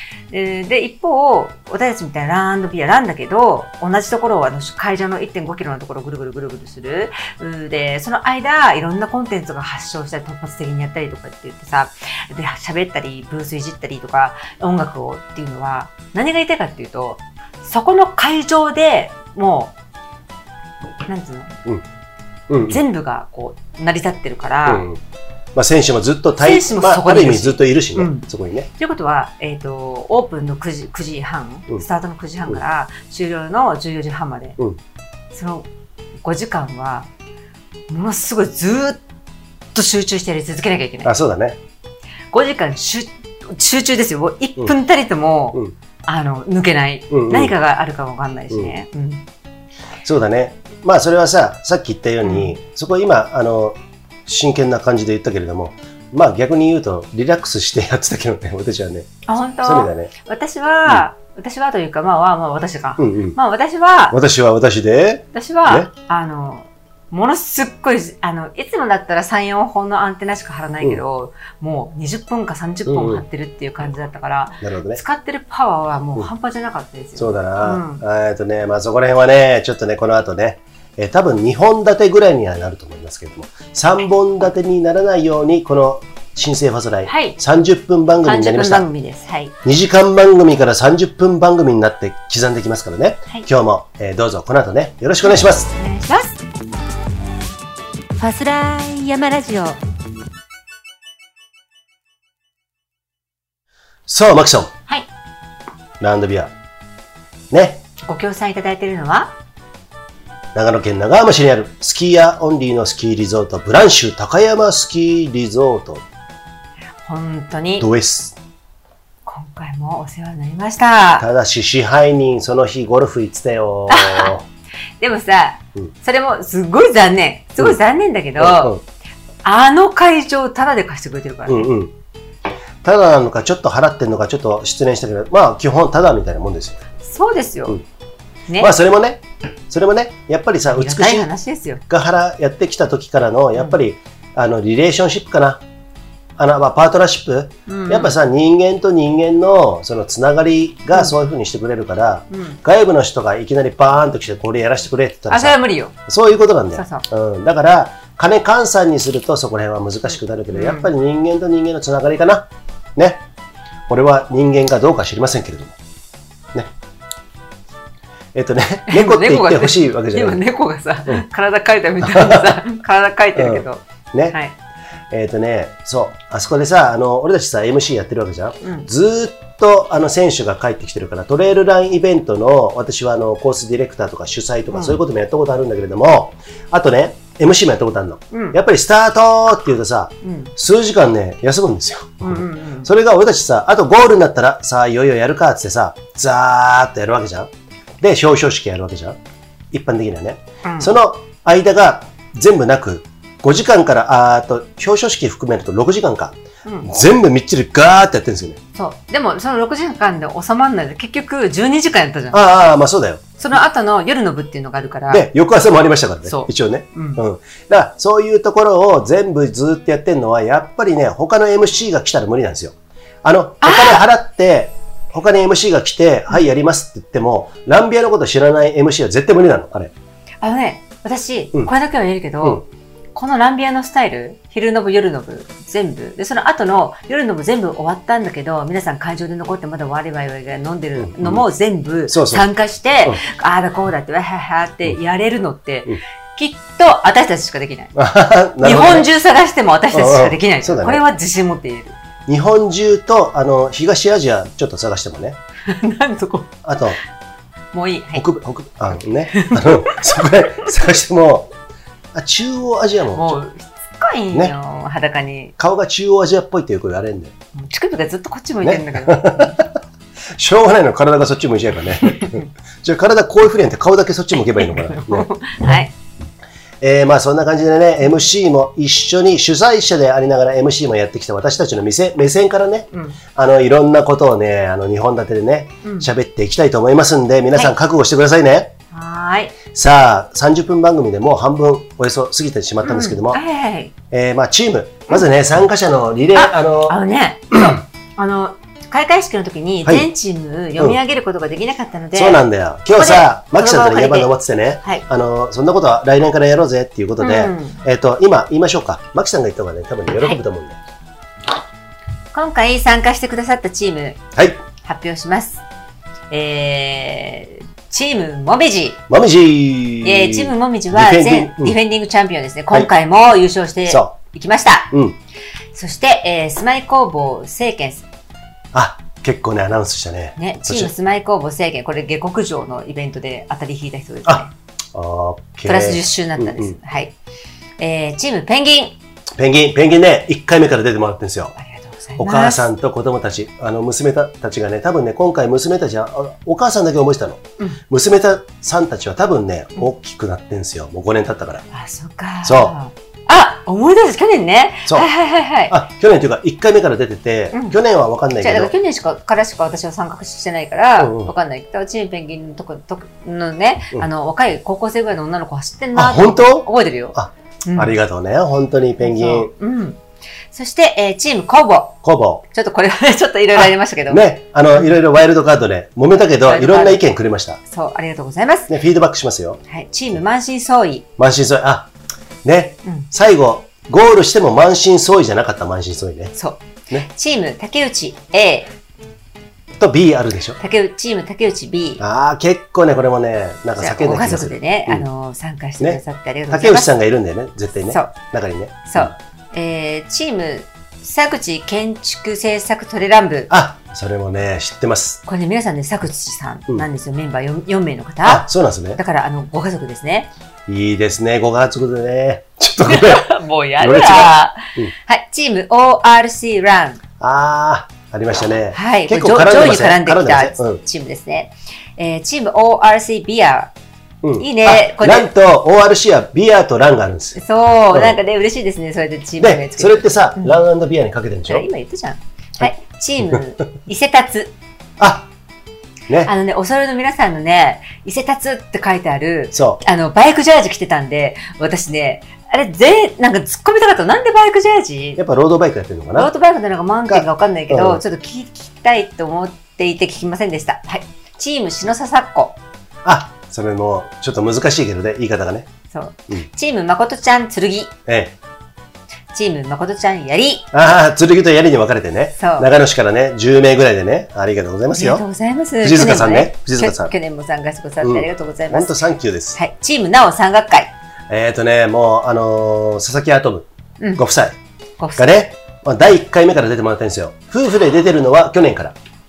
えーで、一方、私たちみたいなランドビア、ランだけど、同じところをあの会場の1.5キロのところをぐるぐるぐるぐるする。うーで、その間、いろんなコンテンツが発症したり、突発的にやったりとかって言ってさ、で、喋ったり、ブースいじったりとか、音楽をっていうのは、何が言いたいかっていうと、そこの会場でもう、なんつうの、うん全部がこう、成り立ってるかうら、んまあ、選手もずっと対選手もまそあ、こあにる意いるし味ずっといるしね、うんそこにね。ということは、えっ、と、オープンの9時 ,9 時半、うんスタートの9時半から終了の14時半まで、うんその5時間は、ものすごいずーっと集中してやり続けなきゃいけない。あ、そうだね。 5時間集集中ですよ。1分たりとも、うんあの、抜けない。うんうん何かがあるかわかんないしね。うんそうだね。まあ、それはさ、さっき言ったように、そこ今、あの、真剣な感じで言ったけれども、まあ逆に言うと、リラックスしてやってたけどね、私はね。あ、本そういう意味当だね。私は、私はというか、まあ、まあまあ私が。うんうん。まあ私は、私は私で、私は、ねあの、ものすっごい、あの、いつもだったら3、4本のアンテナしか張らないけど、もう20分か30うんう本ん張ってるっていう感じだったから、なるほどね。使ってるパワーはもううん半端じゃなかったですよ。そうだな。うえっとね、まあそこら辺はね、ちょっとね、この後ね、えー多分2本立てぐらいにはなると思いますけれども、3本立てにならないように、この新生ファスライ、はい。 30分番組になり30まし分た番。組です。はい。 2時間番組から30分番組になって刻んできますからね、はい今日も、えーどうぞこの後ねよろしくお願いしますお願いします。ファスライヤマラジオ。はさあマキさんい。ラウンドビアねご協賛いただいているのは、長野県長浜市にあるスキーヤーオンリーのスキーリゾートブランシュ高山スキーリゾート本当に、ドエス今回もお世話になりました。ただし支配人その日ゴルフ行ってた よでもさ、うんそれもすごい残念。すごい残念だけど、あの会場をタダで貸してくれてるからうね。んうんうんただなのかちょっと払ってんのかちょっと失念したけどまあ基本ただみたいなもんですよ、そうですよ。うんね。まあそれもねそれもねやっぱりさあり美がしたいい話ですよ。ガハラやってきた時からの、やっぱり、あの、リレーションシップかな。あの、まあ、パートナーシップ、うんやっぱ、さ、人間と人間の、その、つながりうがんそういうふうにしてくれるから、うん。外部の人がいきなりバーンと来て、これやらせてくれって言ったあ、らそれはさ、無理よ。そういうことなんだよ。そううん、だから、金換算にするとそこら辺は難しくなるけど、うんやっぱり人間と人間のつながりかな。ね。これは人間かどうか知りませんけれども。ね。えっ とね、猫って言ってほしいわけじゃ今ない。猫がさ、うん体かいたみたいに さ、体かいてるけど。ね。はい。えっ、とね、そう、あそこでさ、あの、俺たちさ、MC やってるわけじゃん。うん。ずーっと、あの、選手が帰ってきてるから、トレイルランイベントの、私は、あの、コースディレクターとか主催とか、うんそういうこともやったことあるんだけれども、あとね、MC もやったことあるの。うん。やっぱりスタートって言うとさ、うん。数時間ね、休むんですよ。うんうんうん。それが俺たちさ、あとゴールになったら、さあ、いよいよやるかってさ、ザーっとやるわけじゃん。で、表彰式やるわけじゃん。一般的にはね。うんその間が全部なく、5時間から、あーっと、表彰式含めると6時間か。うん全部みっちりガーってやってるんですよね。そう。でも、その6時間で収まんないで、結局12時間やったじゃん。ああああ、まあそうだよ。その後の夜の部っていうのがあるから。で、翌朝もありましたからねそう。一応ね。うん。うん。だから、そういうところを全部ずーっとやってるのは、やっぱりね、他の MC が来たら無理なんですよ。あの、お金払って、他に MC が来て、はい、やりますって言っても、ランビアのこと知らない MC は絶対無理なの、あれ。あのね、私、うん これだけは言えるけど、このランビアのスタイル、昼の部、夜の部、全部。で、その後の夜の部全部終わったんだけど、皆さん会場で残ってまだワイワイワイワイ飲んでるうんのも全部そうそう参加してうん、ああだこうだって、わははってやれるのってうん、きっと私たちしかできない。あははな日るほど本ね中探しても私たちしかできなうんうい。んそうだねこれは自信持って言え日本中と、あの、東アジアちょっと探してもね。る。 なんとこ。あと、もういい。はい。北部、北部、あのね、あの、 そこで探しても、あ中央アジアも、もう、しつこいんよ、ね裸に。顔が中央アジアっぽいってよく言われるんで。もう乳首がずっとこっち向いてるんだけ ど。しょうがないの、体がそっち向いちゃえ ばね。じゃあ体こういうふうにやって顔だけそっち向けばいいのかな。ね はい。えーまあそんな感じでね、MC も一緒に主催者でありながら MC もやってきた私たちの目線目線からね、うん。あの、いろんなことをね、あの、日本立てでね、うん喋っていきたいと思いますんで、皆さん覚悟してくださいね。はーい。さあ、30分番組でもう半分およそ過ぎてしまったんですけども、うんはいはいはい。えーまあチーム、まずね、参加者のリレー、あの、あのね、そうあの、開会式の時にはい全チーム読み上げることができなかったので、そうなんだよ。今日さ、ここでマキさんとね、この山場を借りて登っててね、はいあの、そんなことは来年からやろうぜっていうことで、うんえっ、と、今言いましょうか。マキさんが言った方がね、多分ね、喜ぶと思うんで。今回参加してくださったチームはい。発表します。えー、チームもみじ。もみじーえーチームもみじはディ前フェンディングうんディフェンディングチャンピオンですね。はい今回も優勝してそいきました。う。うん。そして、えースマイ工房聖剣、あ、結構ね、アナウンスしたね。ね、チそーしムてスマイ工房聖剣、これ下克上のイベントで当たり引いた人ですね。あオッケープラス10周になったんです。うんうんはい。えーチームペンギン。ペンギン、ペンギンね、1回目から出てもらってるんですよ。ありがとうございます。お母さんと子供たち、あの娘たたちがね、多分ね、今回娘たちは、あお母さんだけ覚えてたの。うん娘たさんたちは多分ね、うん大きくなってんですよ。もう5年経った から。あ、そうか。そうあ、思い出す、去年ね。そうはいはいはいはい。あ、去年というか、1回目から出てて、うん去年は分かんないじゃあ、けだからど、去年しか、からしか私は参画してないから、うんうんわかんないけど、チームペンギンのとこ、とこのね、うんあの、若い高校生ぐらいの女の子走ってんあ、な、本当、覚えてるよ。あ、うん、ありがとうね。本当にペンギそンう、うん。そして、えーチームコボ。工房。ちょっとこれはね、ちょ っといろいろありましたけど、ね、あの、いろいろワイルドカードで、揉めたけど、ワイいルドろカーんドな意見くれました。そう、ありがとうございます。ね、フィードバックしますよ。はい、チーム満身創痍。満身創痍。あ、ね、うん、最後、ゴールしても満身創痍じゃなかった満身創痍ね。そう。ねチーム竹内 A、と B あるでしょ。竹内チーム竹内 B。ああ、結構ね、これもね、なんかじゃあ叫んごだ家気が族する。でね、うんあの、参加してくださってありがとうござ竹いま内す。さんがいるんだよね、絶対ねそ。う、中にね。そう。えーチーム、作地建築制作トレラン部。あ、それもね、知ってます。これね、皆さんね、作地さんなんですよ、メンバー 4, 名のあ方。、そうなんですね。だから、あの、ご家族ですね。いいですね、ご家族でね。ちょっとごめん。あ もうやだだ。うんはい、チーム ORC ラン。あー、ありましたね。はい、結こ構れ絡ん上で位まにせん絡んで絡んきでまたせんうんチームですね。えーチーム ORC ビア。うんいいねあこれなんと、ORC はビアとランがあるんですよ。そう、うんなんかね、嬉しいですね、それでチーム名で、つけそてれってさう、んランビアにかけてるんでしょ今言ったじゃん。はい、チーム伊勢達。あ、ね、あのね、お揃いの皆さんのね、伊勢達って書いてある、そあの、バイクジャージ着てたんで、私ね、あれ、ぜ、なんか突っ込みたかったのなんでバイクジャーう。ジやっぱロードバイクやってるのかローなドバイクなのか満点かわかんないけうど、んちょっと聞きたいと思っていて聞きませんでした。はい。チーム篠佐さっこ。あ、それも、ちょっと難しいけどね、言い方がね。そううん。チーム誠ちゃん剣。ええ。チーム誠ちゃんやり。ああ、剣と槍に分かれてね。そう長野市からね、10名ぐらいでね、ありがとうございあますりがとうよ。ございます。藤塚さんね去藤年も塚さん去去年も参加してくださってありがとうございほまんとす。サンキューです。はい。チームなお山学会。えっ、ー、とね、もう、あのー佐々木アトムうんご夫妻ご夫妻がね、まあ、第1回目から出てもらってるんですよ。夫婦で出てるのは去年から。